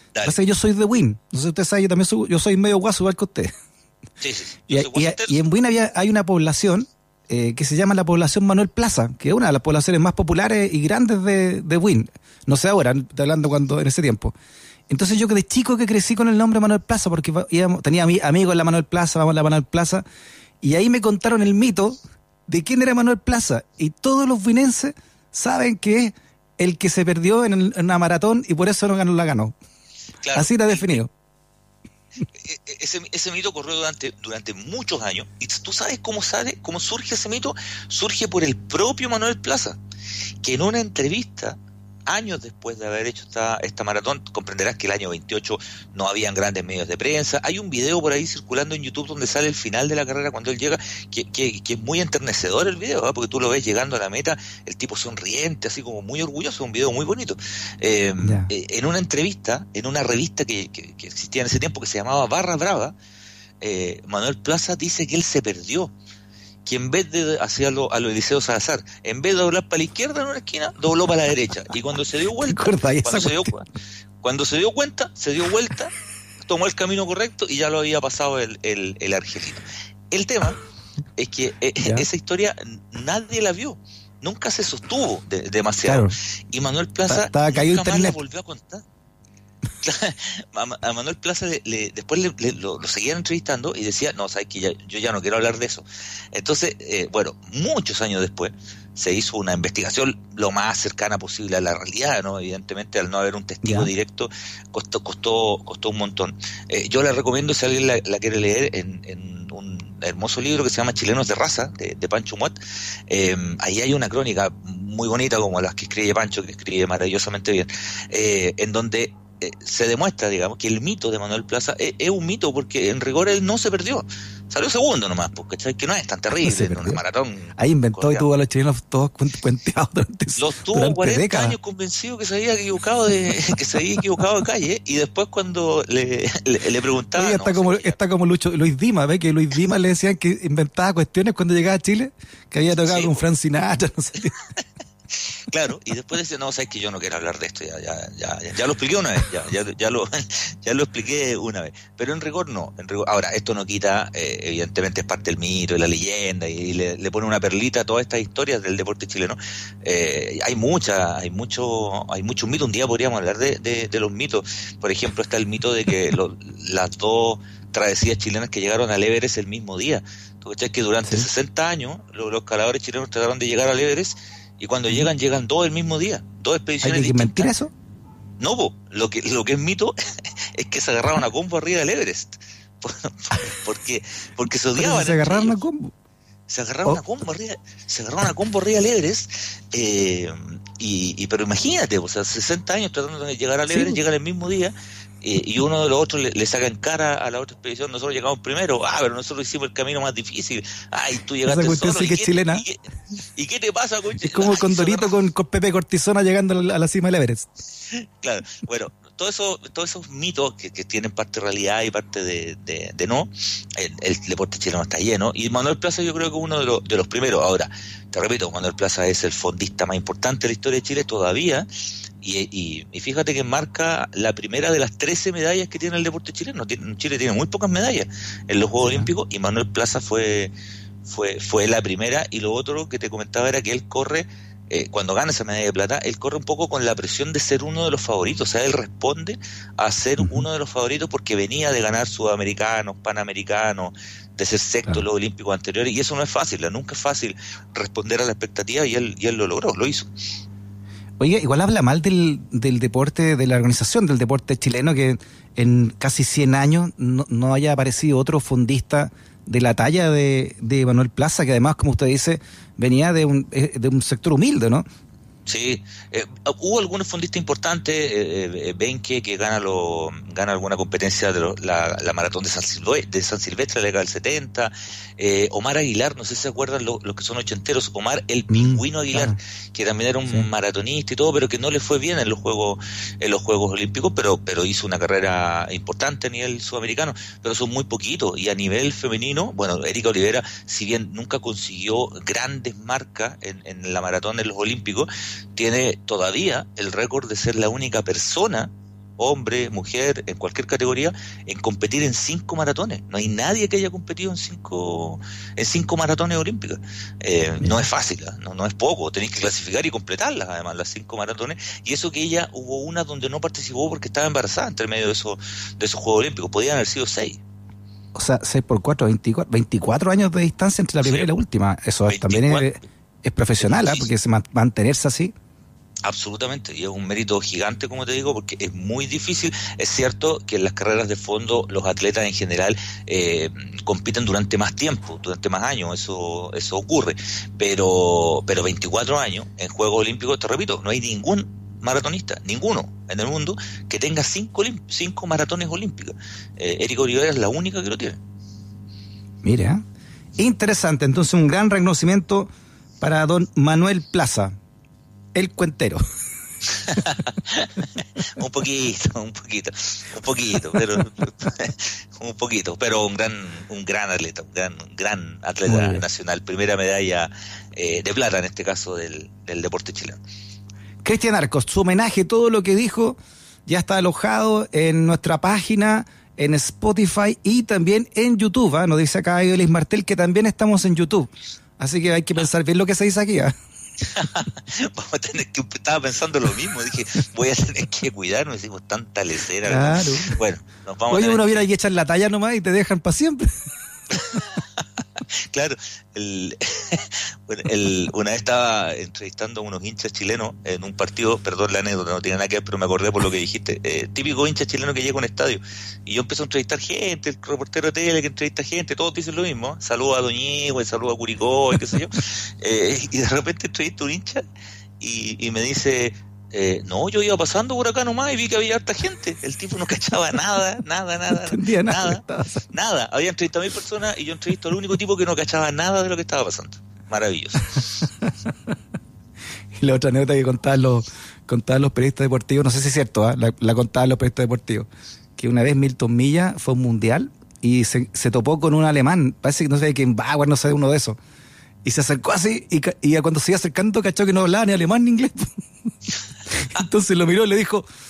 yo soy de Win. No sé usted sabe, yo también soy, yo soy medio guaso igual que usted. Sí, sí, y, en Win había, hay una población eh, que se llama la población Manuel Plaza, que es una de las poblaciones más populares y grandes de, de Win. No sé ahora, estoy hablando cuando en ese tiempo. Entonces yo que de chico que crecí con el nombre Manuel Plaza, porque tenía amigos en la Manuel Plaza, vamos a la Manuel Plaza, y ahí me contaron el mito de quién era Manuel Plaza. Y todos los winenses saben que es el que se perdió en, una maratón y por eso no ganó, la ganó. Así está definido. E, e, ese, ese, mito corrió durante, durante muchos años. ¿Y tú sabes cómo sale, cómo surge ese mito? Surge por el propio Manuel Plaza, que en una entrevista años después de haber hecho esta, esta maratón, comprenderás que el año 28 no habían grandes medios de prensa. Hay un video por ahí circulando en YouTube donde sale el final de la carrera cuando él llega, que, que, es muy enternecedor el video, porque tú lo ves llegando a la meta, el tipo sonriente, así como muy orgulloso, un video muy bonito. Eh, eh, en una entrevista, en una revista que, que, existía en ese tiempo que se llamaba Barra Brava, eh, Manuel Plaza dice que él se perdió que en vez de hacerlo a los Eliseo Salazar, en vez de doblar para la izquierda en una esquina, dobló para la derecha. Y cuando se dio vuelta, cuando se dio, cuando se dio, cuenta, se dio vuelta, tomó el camino correcto y ya lo había pasado el, el, argelino. El tema es que eh, esa historia nadie la vio. Nunca se sostuvo demasiado. Y Manuel Plaza nunca más la volvió a contar. a Manuel Plaza le, después lo, seguían entrevistando y decía, no, sabes que yo ya no quiero hablar de eso. Entonces, eh, bueno, muchos años después se hizo una investigación lo más cercana posible a la realidad, ¿no? Evidentemente, al no haber un testigo directo, costó, costó, costó un montón. Eh, yo le recomiendo, si alguien la, quiere leer, en, un hermoso libro que se llama Chilenos de Raza, de, Pancho Muat. Eh, ahí hay una crónica muy bonita, como las que escribe Pancho, que escribe maravillosamente bien, en donde eh, se demuestra, digamos, que el mito de Manuel Plaza es, un mito porque en rigor él no se perdió. Salió segundo nomás, porque que no es tan terrible en un maratón. Ahí inventó y tuvo a los chilenos todos cuenteados durante Los tuvo 40 años convencido que se había equivocado de que se había equivocado de calle y después cuando le, le, preguntaban... está, como, está como Lucho, Luis Dima, ¿ves? Que Luis Dima le decían que inventaba cuestiones cuando llegaba a Chile, que había tocado con Frank Sinatra, no sé Claro, y después dice, no, sabes que yo no quiero hablar de esto, ya, ya, ya, ya, lo expliqué una vez, ya, ya, ya, lo, ya lo expliqué una vez. Pero en rigor no, en rigor, ahora, esto no quita, eh, evidentemente es parte del mito, de la leyenda, y, le, pone una perlita a todas estas historias del deporte chileno. Eh, hay muchas, hay mucho, hay muchos mitos, un día podríamos hablar de, de, los mitos. Por ejemplo, está el mito de que las dos travesías chilenas que llegaron al Everest el mismo día. ¿Tú que durante 60 años los, los escaladores chilenos trataron de llegar al Everest y cuando llegan, llegan dos el mismo día, dos expediciones ¿Hay que mentir eso? No, lo que, lo que es mito es que se agarraron a combo arriba del Everest. porque, porque se odiaban. Se agarraron a combo. Se agarraron a combo arriba, se agarraron a combo arriba del Everest. Eh, y, pero imagínate, o sea, 60 años tratando de llegar al Everest, llegan el mismo día y uno de los otros le, le, saca en cara a la otra expedición, nosotros llegamos primero, ah, pero nosotros hicimos el camino más difícil, ay, tú llegaste Esa solo. Sí que es chilena. ¿y qué, te pasa, Es como con Dorito con, con, Pepe Cortisona llegando a la cima del Everest. Claro, bueno, todo eso, todos esos mitos que, tienen parte de realidad y parte de, no, el, deporte chileno está lleno. Y Manuel Plaza yo creo que es uno de, de los primeros. Ahora, te repito, Manuel Plaza es el fondista más importante de la historia de Chile todavía. Y, fíjate que marca la primera de las 13 medallas que tiene el deporte chileno. Chile tiene muy pocas medallas en los Juegos Olímpicos y Manuel Plaza fue, fue, fue la primera. Y lo otro que te comentaba era que él corre eh, cuando gana esa medalla de plata, él corre un poco con la presión de ser uno de los favoritos. O sea, él responde a ser uno de los favoritos porque venía de ganar sudamericanos, panamericanos, de ser sexto en los olímpicos anteriores. Y eso no es fácil, nunca es fácil responder a la expectativa y él, y él lo logró, lo hizo. Oye, igual habla mal del, del deporte, de la organización del deporte chileno, que en casi 100 años no, no haya aparecido otro fundista de la talla de, de Manuel Plaza, que además, como usted dice, venía de un, eh, de un sector humilde, ¿no? Sí, eh, hubo algunos fondistas importantes, eh, eh Benke que gana lo, gana alguna competencia de la, maratón de San, Silvestre, de San Silvestre, la década del 70, eh, Omar Aguilar, no sé si se acuerdan los que son ochenteros, Omar el mm, pingüino Aguilar, que también era un maratonista y todo, pero que no le fue bien en los Juegos, en los Juegos Olímpicos, pero, pero hizo una carrera importante a nivel sudamericano, pero son muy poquitos, y a nivel femenino, bueno, Erika Olivera, si bien nunca consiguió grandes marcas en, en la maratón de los Olímpicos, tiene todavía el récord de ser la única persona, hombre, mujer, en cualquier categoría, en competir en cinco maratones. No hay nadie que haya competido en cinco, en cinco maratones olímpicas. Eh, no es fácil, ¿ah? no, no es poco, tenéis que clasificar y completarlas, además, las cinco maratones. Y eso que ella hubo una donde no participó porque estaba embarazada entre medio de esos, de esos Juegos Olímpicos. Podían haber sido seis. O sea, 6 por 4, 24, 24 años de distancia entre la primera y la última. Eso también es, es profesional, ¿ah? porque mantenerse así. Absolutamente, y es un mérito gigante, como te digo, porque es muy difícil. Es cierto que en las carreras de fondo los atletas en general eh, compiten durante más tiempo, durante más años, eso eso ocurre, pero pero 24 años en Juegos Olímpicos, te repito, no hay ningún maratonista, ninguno en el mundo que tenga cinco, cinco maratones olímpicos. Eh, Eric Olivera es la única que lo tiene. Mira, interesante, entonces un gran reconocimiento para don Manuel Plaza el cuentero. un poquito, un poquito, un poquito, pero un poquito, pero un gran, un gran atleta, un gran, gran atleta nacional, primera medalla eh, de plata en este caso del, deporte chileno. Cristian Arcos, su homenaje, todo lo que dijo, ya está alojado en nuestra página, en Spotify y también en YouTube. ¿ah? Nos dice acá Elis Martel que también estamos en YouTube. Así que hay que pensar bien lo que se dice aquí. ¿ah? vamos a tener que estaba pensando lo mismo dije voy a tener que cuidarme decimos tanta lecera claro. bueno nos vamos oye uno viene que echar la talla nomás y te dejan para siempre claro, el, el, una vez estaba entrevistando a unos hinchas chilenos en un partido, perdón la anécdota, no tiene nada que ver, pero me acordé por lo que dijiste. Eh, típico hincha chileno que llega a un estadio. Y yo empecé a entrevistar gente, el reportero de tele que entrevista gente, todos dicen lo mismo. Saludos a Doñigo, saludos a Curicó, y qué sé yo. Eh, y de repente entrevisto a un hincha y, y me dice, eh, no, yo iba pasando por acá nomás y vi que había harta gente. El tipo no cachaba nada, nada, nada. No nada, nada, nada. Había entrevistado a mil personas y yo entrevisto al único tipo que no cachaba nada de lo que estaba pasando. Maravilloso. y la otra anécdota que contaban los, contaban los periodistas deportivos, no sé si es cierto, ¿ah? la, la, contaban los periodistas deportivos, que una vez Milton Milla fue un mundial y se, se topó con un alemán, parece que no sé quién va, no sé, uno de esos y se acercó así y, y cuando se iba acercando cachó que no hablaba ni alemán ni inglés. Entonces lo miró y le dijo,